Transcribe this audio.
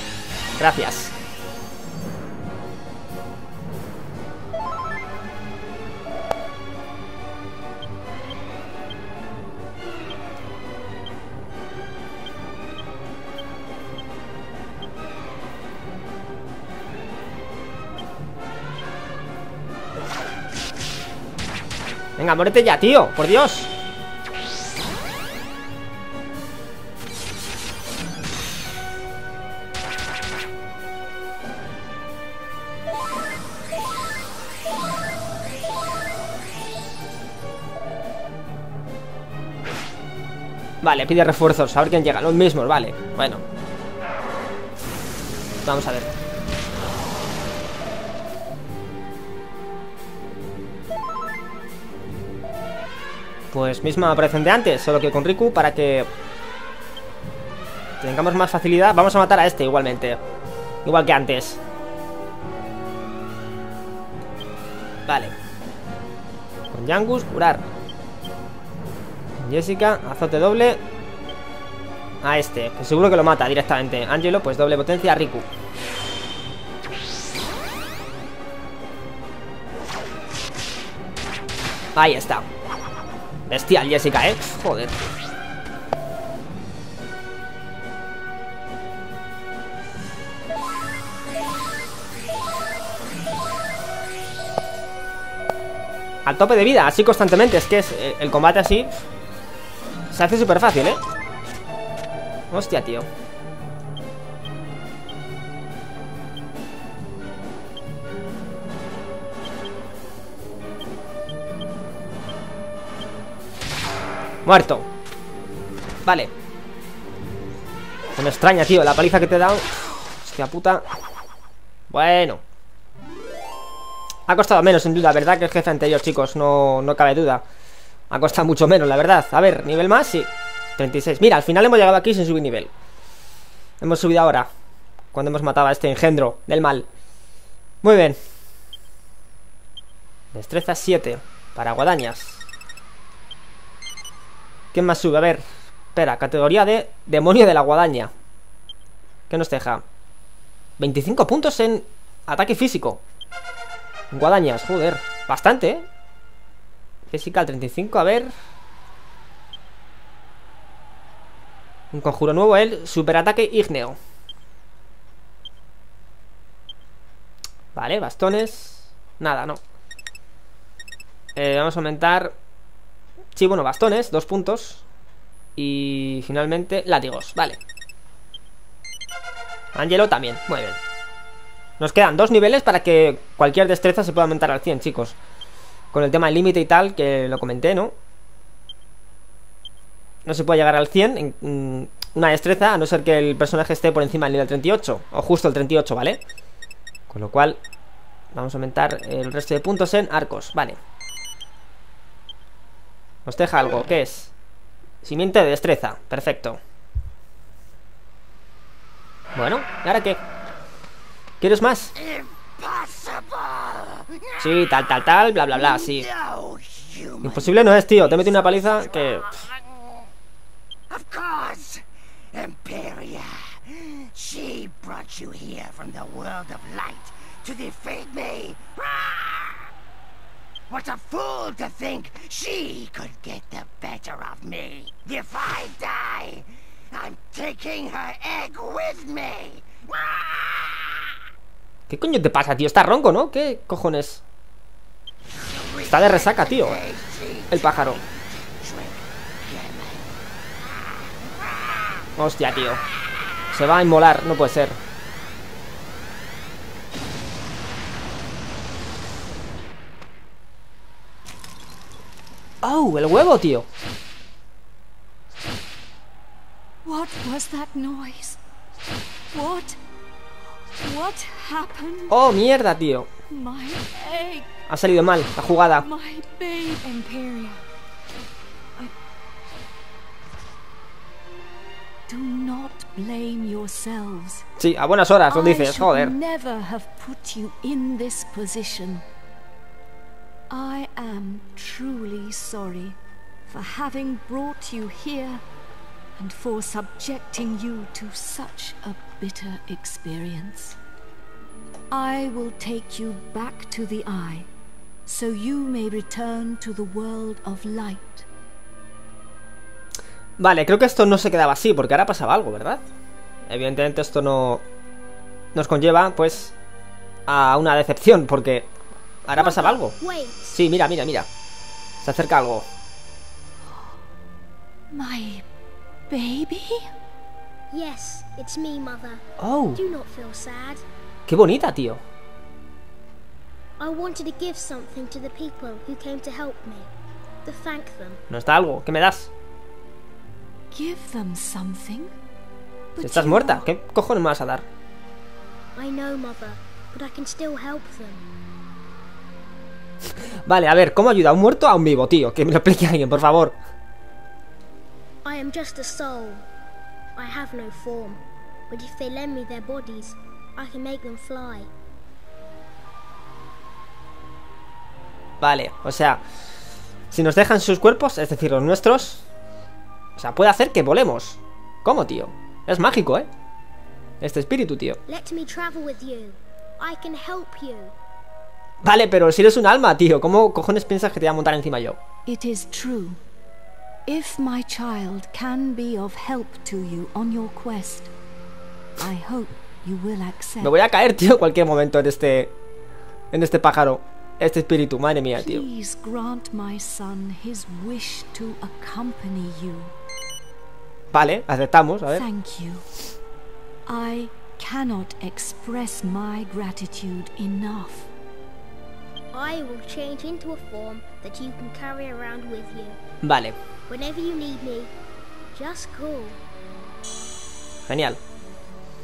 Gracias Venga, muérete ya, tío, por Dios. Vale, pide refuerzos, a ver quién llega. Los mismos, vale, bueno. Vamos a ver Pues misma aparición de antes, solo que con Riku para que tengamos más facilidad. Vamos a matar a este igualmente. Igual que antes. Vale. Con Yangus, curar. Jessica, azote doble. A este, que seguro que lo mata directamente. Angelo, pues doble potencia a Riku. Ahí está. Bestial, Jessica, ¿eh? Joder. Al tope de vida, así constantemente Es que es eh, el combate así Se hace súper fácil, ¿eh? Hostia, tío Muerto. Vale. Me extraña, tío, la paliza que te he dado Hostia puta. Bueno. Ha costado menos, sin duda, ¿verdad? Que el jefe anterior, chicos, no, no cabe duda. Ha costado mucho menos, la verdad. A ver, nivel más, sí. 36 Mira, al final hemos llegado aquí sin subir nivel. Hemos subido ahora Cuando hemos matado a este engendro del mal. Muy bien. Destreza 7 Para guadañas ¿Quién más sube? A ver Espera, categoría de demonio de la guadaña ¿Qué nos deja? 25 puntos en ataque físico Guadañas, joder Bastante, ¿eh? Física 35, a ver Un conjuro nuevo, el superataque ígneo Vale, bastones Nada, no eh, Vamos a aumentar Sí, bueno, bastones, dos puntos Y finalmente, látigos, vale Angelo también, muy bien Nos quedan dos niveles para que cualquier destreza se pueda aumentar al 100, chicos Con el tema del límite y tal, que lo comenté, ¿no? no se puede llegar al 100 en mm, una destreza, a no ser que el personaje esté por encima del nivel 38, o justo el 38, ¿vale? Con lo cual, vamos a aumentar el resto de puntos en arcos, vale. Nos deja algo, ¿qué es? Simiente de destreza, perfecto. Bueno, ¿y ahora qué? ¿Quieres más? Sí, tal, tal, tal, bla, bla, bla, sí. Imposible no es, tío. Te metí una paliza que... She brought you here from the world of light to defeat me. What a fool to think she could get the better of me. If I die, I'm taking her egg with me. ¿Qué coño te pasa, tío? Está ronco, ¿no? ¿Qué cojones? Está de resaca, tío El pájaro Hostia, tío Se va a inmolar, no puede ser ¡Oh! El huevo, tío What was that noise? What? What happened? ¡Oh, mierda, tío! My egg, Ha salido mal la jugada my babe, Imperia. I... Do not blame yourselves. Sí, a buenas horas, lo I dices, should joder never have put you in this position. I am truly sorry for having brought you here and for subjecting you to such a bitter experience. I will take you back to the Eye, so you may return to the world of light. Vale, creo que esto no se quedaba así Porque ahora pasaba algo, ¿verdad? Evidentemente esto no Nos conlleva, pues A una decepción, porque Ahora pasaba algo. Sí, mira, mira, mira Se acerca algo My baby? Yes, it's me, Mother. Oh, Do not feel sad. qué bonita, tío I wanted to give something to the people who came to help me. To thank them. ¿No está algo? ¿Qué me das? Give them something? But estás muerta, ¿qué cojones me vas a dar? I know, Mother, but I can still help them. Vale, a ver, ¿cómo ayuda a un muerto a un vivo, tío? Que me lo explique alguien, por favor I am just a soul. I have no form. But if they lend me their bodies, I can make them fly. Vale, o sea Si nos dejan sus cuerpos, es decir, los nuestros O sea, puede hacer que volemos ¿Cómo, tío? Es mágico, ¿eh? Este espíritu, tío Let me travel with you. I can help you. Vale, pero si eres un alma, tío ¿Cómo cojones piensas que te voy a montar encima yo? It is true. If my child can be of help to you on your quest, I hope you will accept. Me voy a caer, tío, cualquier momento en este... En este pájaro Este espíritu, madre mía, tío Please grant my son his wish to accompany you. Vale, aceptamos, a ver Thank you. I cannot express my gratitude enough. I will change into a form that you can carry around with you. Vale, Whenever you need me, just call. genial